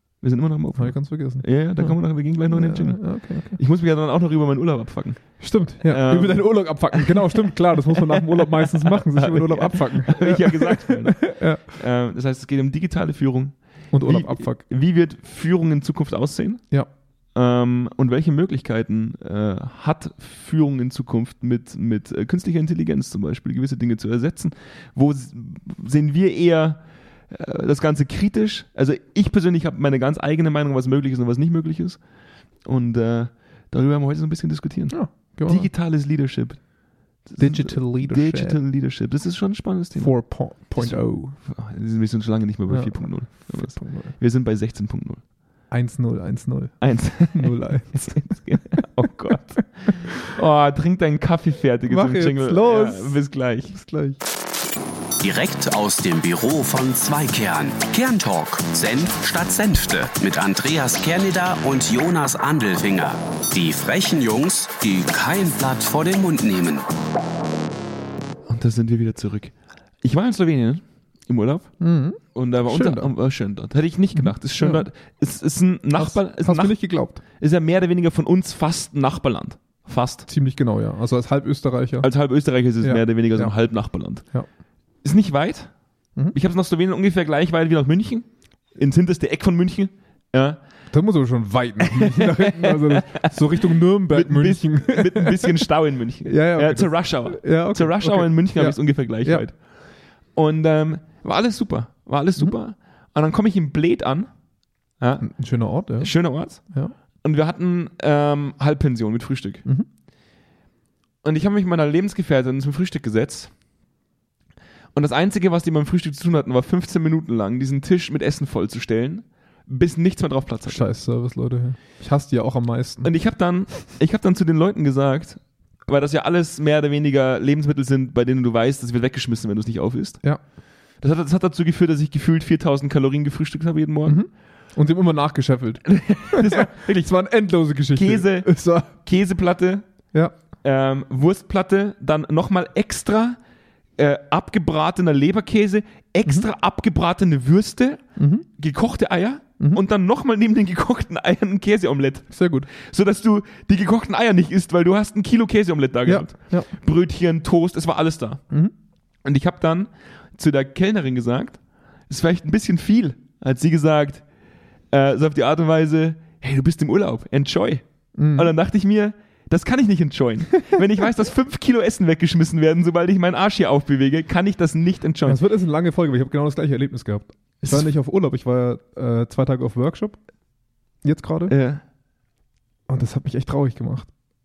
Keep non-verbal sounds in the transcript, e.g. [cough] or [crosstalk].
Wir sind immer noch am Habe Open. ich ganz vergessen. Ja, ja, da Ja. kommen wir noch, wir gehen gleich noch in den Jingle. Ja, okay, okay. Ich muss mich ja dann auch noch über meinen Urlaub abfacken. [laughs] Stimmt, ja. Ähm. Über deinen Urlaub abfacken. Genau, stimmt, klar. Das muss man nach dem Urlaub meistens machen, sich über den Urlaub abfacken. Habe ich [laughs] ja gesagt. [laughs] vorhin. Ähm, das heißt, es geht um digitale Führung. Und Urlaub wie, abfuck. Wie wird Führung in Zukunft aussehen? Ja. Ähm, und welche Möglichkeiten äh, hat Führung in Zukunft mit, mit äh, künstlicher Intelligenz zum Beispiel, gewisse Dinge zu ersetzen? Wo s- sehen wir eher äh, das Ganze kritisch? Also ich persönlich habe meine ganz eigene Meinung, was möglich ist und was nicht möglich ist. Und äh, darüber haben wir heute so ein bisschen diskutieren. Ja, genau. Digitales Leadership. Das ist- Digital Leadership. Digital Leadership. Das ist schon ein spannendes Thema. oh. 4.0. Wir sind schon lange nicht mehr bei Ja. 4.0. 4.0. Wir sind bei 16.0. [laughs] 1.0, 1. 1.0. oh Gott. Oh, trink deinen Kaffee fertig. Mach im jetzt, los. Ja, bis gleich. Bis gleich. Direkt aus dem Büro von Zweikern. Kerntalk. Senf statt Senfte. Mit Andreas Kerneder und Jonas Andelfinger. Die frechen Jungs, die kein Blatt vor den Mund nehmen. Und da sind wir wieder zurück. Ich war in Slowenien im Urlaub und da war Schön unser dort. und war schön dort. Hätte ich nicht gedacht. Ist schön Ja. dort. Ist, ist ein Nachbar, ist, ein Hast du Nach nicht geglaubt? ist ja mehr oder weniger von uns fast ein Nachbarland. Fast. Ziemlich genau, ja. Also als Halbösterreicher. Als halb Österreich ist es Ja. mehr oder weniger so ein Ja. halb Nachbarland. Ja. Ist nicht weit. Mhm. Ich habe es nach Slowenien ungefähr gleich weit wie nach München. Ins hinterste Eck von München. Ja. da muss aber schon weit nach München. nach hinten, also das, so Richtung Nürnberg, Mit, ein bisschen- [laughs] München. mit ein bisschen Stau in München. Äh, Ja, ja, okay, zur das- Rush Hour. [laughs] ja, okay, zur Rush Hour okay. in München habe Ja. ich es ungefähr gleich Ja. weit. Und ähm, war alles super. War alles Mhm. super. Und dann komme ich in Bled an. Ja. Ein schöner Ort, ja. Schöner Ort. Ja. Und wir hatten ähm, Halbpension mit Frühstück. Mhm. Und ich habe mich mit meiner Lebensgefährtin zum Frühstück gesetzt. Und das Einzige, was die beim Frühstück zu tun hatten, war 15 Minuten lang diesen Tisch mit Essen vollzustellen, bis nichts mehr drauf Platz hatte. Scheiß Service, Leute. ja. Ich hasse die ja auch am meisten. Und ich habe dann, ich hab dann zu den Leuten gesagt, weil das ja alles mehr oder weniger Lebensmittel sind, bei denen du weißt, das wird weggeschmissen, wenn du es nicht aufisst. Ja. Das hat, das hat dazu geführt, dass ich gefühlt 4000 Kalorien gefrühstückt habe jeden Morgen. Und sie haben [laughs] immer nachgescheffelt. Das war wirklich Es war eine endlose Geschichte. Käse. Es war, Käseplatte, ja. ähm, Wurstplatte, dann nochmal extra äh, abgebratener Leberkäse, extra abgebratene Würste, gekochte Eier und dann nochmal neben den gekochten Eiern ein Käseomelett. Sehr gut. Sodass du die gekochten Eier nicht isst, weil du hast ein Kilo Käseomelett da Ja. gehabt. ja. Brötchen, Toast, es war alles da. Mhm. Und ich habe dann zu der Kellnerin gesagt, ist vielleicht ein bisschen viel, hat sie gesagt, äh, so auf die Art und Weise, hey, du bist im Urlaub, enjoy. Mhm. Und dann dachte ich mir, das kann ich nicht enjoyen. [laughs] Wenn ich weiß, dass fünf Kilo Essen weggeschmissen werden, sobald ich meinen Arsch hier aufbewege, kann ich das nicht enjoyen. Das wird jetzt eine lange Folge, weil ich habe genau das gleiche Erlebnis gehabt. Also, Ich Es war ist- nicht auf Urlaub, ich war ja, äh, zwei Tage auf Workshop. Jetzt gerade. Äh, Und das hat mich echt traurig gemacht.